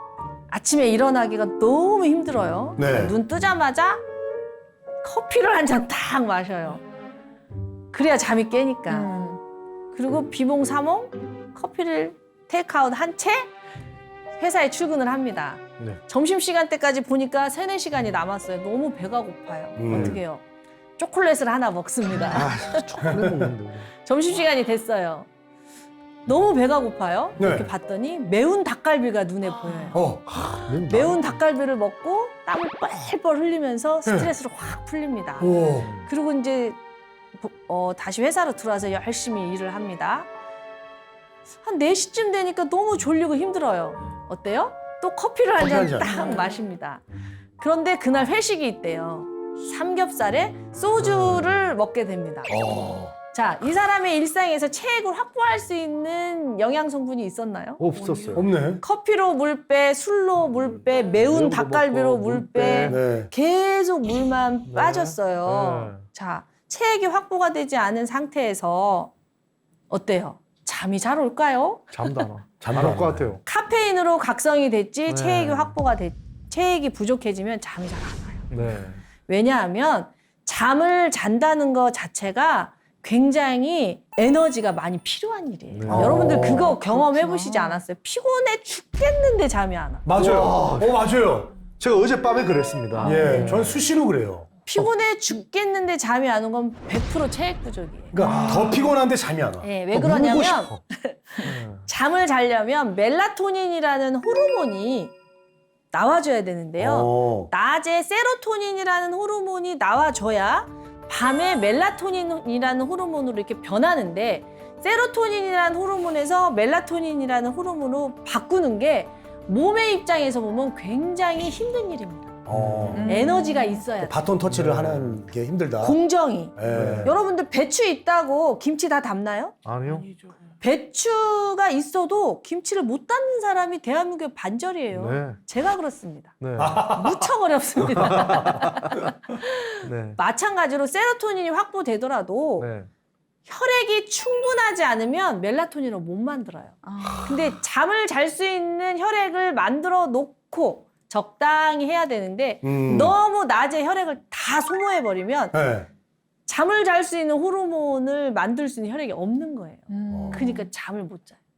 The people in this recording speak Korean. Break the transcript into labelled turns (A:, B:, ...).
A: 음, 아침에 일어나기가 너무 힘들어요.
B: 네.
A: 눈 뜨자마자 커피를 한 잔 딱 마셔요. 그래야 잠이 깨니까.
C: 음.
A: 그리고 비몽사몽 커피를 테이크아웃 한 채 회사에 출근을 합니다.
D: 네.
A: 점심 시간 때까지 보니까 세네 시간이 남았어요. 너무 배가 고파요.
B: 음.
A: 어떻게 해요? 초콜릿을 하나 먹습니다.
D: 아, 초콜릿 먹는데.
A: 점심 시간이 됐어요. 너무 배가 고파요.
B: 네.
A: 이렇게 봤더니 매운 닭갈비가 눈에 보여요.
B: 어.
A: 매운 닭갈비를 먹고 땀을 뻘뻘 흘리면서
B: 네.
A: 스트레스로 확 풀립니다.
B: 오.
A: 그리고 이제 어, 다시 회사로 들어와서 열심히 일을 합니다. 한 4시쯤 되니까 너무 졸리고 힘들어요. 어때요? 또 커피를 한
B: 커피
A: 한잔
B: 잔.
A: 딱 마십니다. 그런데 그날 회식이 있대요. 삼겹살에 소주를 먹게 됩니다.
B: 어.
A: 자, 이 사람의 일상에서 체액을 확보할 수 있는 영양 성분이 있었나요?
D: 없었어요.
B: 없네.
A: 커피로 물 빼, 술로 물 빼, 매운
D: 매운 거
A: 닭갈비로
D: 먹고, 물물
A: 빼,
D: 빼.
B: 네.
A: 계속 물만
D: 네.
A: 빠졌어요.
D: 네.
A: 자, 체액이 확보가 되지 않은 상태에서 어때요? 잠이 잘 올까요?
D: 잠도 안 와.
B: 잠도
D: 안올 안것
B: 와요.
D: 같아요.
A: 카페인으로 각성이 됐지
D: 네.
A: 체액이 확보가 됐 체액이 부족해지면 잠이 잘 안 와요.
D: 네.
A: 왜냐하면 잠을 잔다는 것 자체가 굉장히 에너지가 많이 필요한 일이에요.
D: 네.
A: 여러분들 그거
B: 어,
A: 경험해
C: 그렇구나.
A: 보시지 않았어요? 피곤해 죽겠는데 잠이 안 와.
B: 맞아요.
D: 와.
B: 어, 맞아요.
D: 제가 어젯밤에 그랬습니다.
B: 예. 전 수시로 그래요.
A: 피곤해 죽겠는데 잠이 안 온 건 100% 체액 부족이에요.
B: 그러니까 더 피곤한데 잠이 안 와.
A: 예, 왜
D: 아,
A: 그러냐면.
D: 네.
A: 잠을 자려면 멜라토닌이라는 호르몬이 나와줘야 되는데요.
B: 어.
A: 낮에 세로토닌이라는 호르몬이 나와줘야 밤에 멜라토닌이라는 호르몬으로 이렇게 변하는데 세로토닌이라는 호르몬에서 멜라토닌이라는 호르몬으로 바꾸는 게 몸의 입장에서 보면 굉장히 힘든 일입니다.
B: 어.
C: 음.
A: 에너지가 있어야 돼.
B: 바톤 터치를
D: 네.
B: 하는 게 힘들다.
A: 공정이.
B: 예.
A: 여러분들 배추 있다고 김치 다 담나요?
D: 아니요.
A: 배추가 있어도 김치를 못 담는 사람이 대한민국의 반절이에요.
D: 네.
A: 제가 그렇습니다.
D: 네.
A: 무척 어렵습니다.
D: 네.
A: 마찬가지로 세로토닌이 확보되더라도
D: 네.
A: 혈액이 충분하지 않으면 멜라토닌을 못 만들어요.
C: 아.
A: 근데 잠을 잘 수 있는 혈액을 만들어 놓고 적당히 해야 되는데
B: 음.
A: 너무 낮에 혈액을 다 소모해 버리면
B: 예.
A: 잠을 잘 수 있는 호르몬을 만들 수 있는 혈액이 없는 거예요.
C: 음.
A: 그러니까 잠을 못 자요.